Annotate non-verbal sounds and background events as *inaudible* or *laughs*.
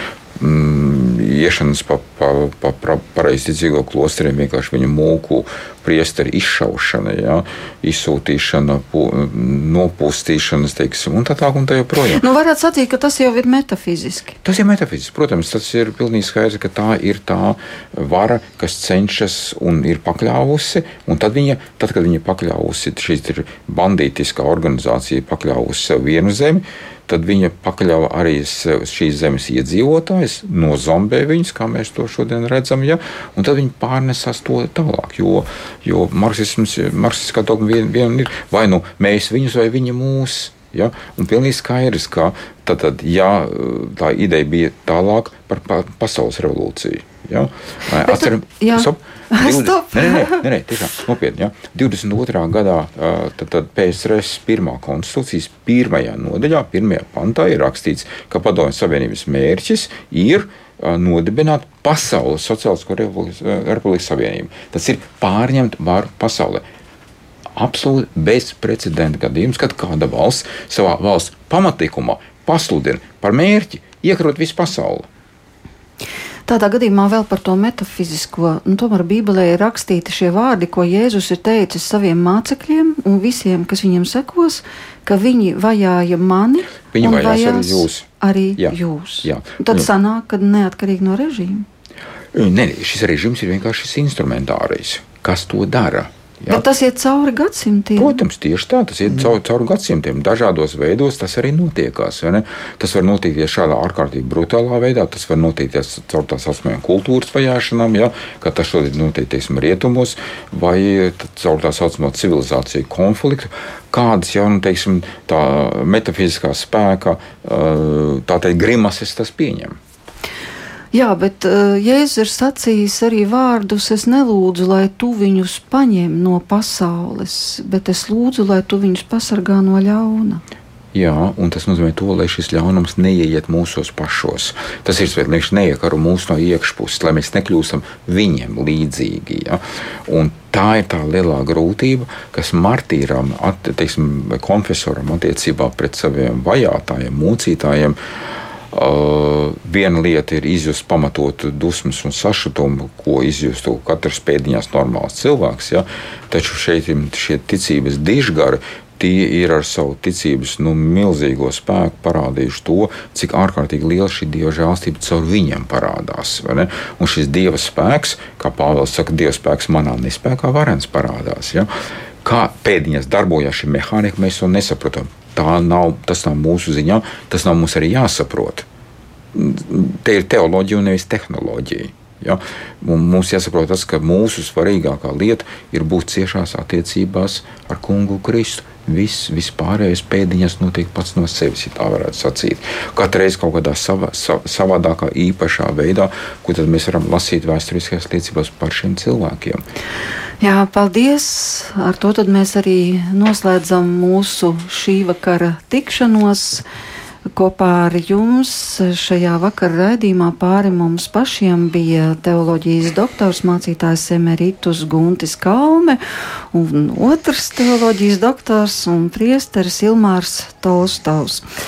mm, iešanas pa, pa, pa, pa pareizticīgo klosteriem, vienkārši viņu mūku priesteri izšaušana, ja, izsūtīšana, pu, nopūstīšanas, teiksim, un tā tālāk un tā joprojām. Nu, varētu sacīt, ka tas jau ir metafiziski. Tas ir metafiziski, protams, tas ir pilnīgi skaidrs, ka tā ir tā vara, kas cenšas un ir pakļāvusi, un tad viņa, tad, kad viņa pakļāvusi, šī ir bandītiskā organizācija pakļāvusi sev vienu zemi, tad viņa pakļauj arī šīs zemes iedzīvotājus, nozombē viņus, kā mēs to šodien redzam, ja, un tad viņi pārnesās to tālāk. Jo, jo marksistiskā dogma vien, vien ir vai nu mēs viņus, vai viņi mūs. Ja? Un pilnīgi skaidrs, ka tad, tad, ja, tā ideja bija tālāk par pa, pasaules revolūciju. Ja? Atceram, stop, *laughs* 20, nē, nē, nē, nē, tiešām nopietni. Ja? 22. gadā tad, tad PSRS pirmā konstitūcijas pirmajā nodaļā, pirmajā pantā ir rakstīts, ka Padomju Savienības mērķis ir nodibināt Pasaules Sociālisko Republikas Savienību. Tas ir pārņemt varu pasaulē absolūti bezprecedenta gadījums, kad kāda valsts savā valsts pamatikumā pasludina par mērķi iekarot visu pasauli. Tādā gadījumā vēl par to metafizisko. Nu, tomēr Bībelē ir rakstīti šie vārdi, ko Jēzus ir teicis saviem mācekļiem un visiem, kas viņam sekos, ka viņi vajāja mani. Viņi vajās arī jūs. Arī jā, jūs. Jā. Tad sanāk, ka neatkarīgi no režīma. Nē, šis režīms ir vienkārši instrumentārijs. Kas to dara? Jā. Bet tas iet cauri gadsimtiem. Protams, tieši tā, tas iet mm. cauri, cauri gadsimtiem. Dažādos veidos tas arī notiekās. Tas var notikties šādā ārkārtīgi brutālā veidā, tas var notikties caur tās asmēm kultūras vajāšanām, ja, kā tas šodien notiek teiksim, rietumos, vai caur tā saucamo civilizāciju konfliktu. Kādas jau nu, teiksim, tā metafiziskā spēka, tā teikt, grimases tas pieņem. Jā, bet uh, Jēzus ir sacījis arī vārdus: Es nelūdzu, lai tu viņus paņem no pasaules, bet es lūdzu, lai tu viņus pasargā no ļauna. Jā, un tas nozīmē to, lai šis ļaunums neieiet mūsos pašos. Tas ir lai neiekaro mūsu no iekšpuses, lai mēs nekļūstam viņiem līdzīgi. Ja? Un tā ir tā lielā grūtība, kas martīram, teiksim, konfesoram attiecībā pret saviem vajātajiem, mūcītājiem. Uh, Uh, viena lieta ir izjust pamatotu dusmas un sašutumu, ko izjustu katrs pēdiņās normāls cilvēks. Ja? Taču šeit ir šie ticības dižgari. Tie ir ar savu ticības nu, milzīgo spēku parādījuši to, cik ārkārtīgi liela šī dieva žēlstība caur viņiem parādās. Un šis dieva spēks, kā Pāvils saka, dieva spēks manā nespējā, varens parādās. Ja? Kā pēdiņās darbojas šī mehānika, mēs to nesaprotam tā nav, tas nav mūsu ziņā, tas nav mums arī jāsaprot. Te ir teoloģija un nevis tehnoloģija. Ja? Mums jāsaprot, tas, ka mūsu svarīgākā lieta ir būt ciešās attiecībās ar Kungu Kristu. Viss, vispārējais pēdiņas notiek pats no sevis, ja tā varētu sacīt. Katru reizi kaut kādā savā, savādākā, īpašā veidā, ko mēs varam lasīt vēsturiskajās liecībās par šiem cilvēkiem. Jā, paldies! Ar to mēs arī noslēdzam mūsu šī vakara tikšanos. Kopā ar jums šajā vakara raidījumā pāri mums pašiem bija teoloģijas doktors, mācītājs Emeritus Guntis Kalme un otrs teoloģijas doktors un priesteris Ilmārs Tolstovs.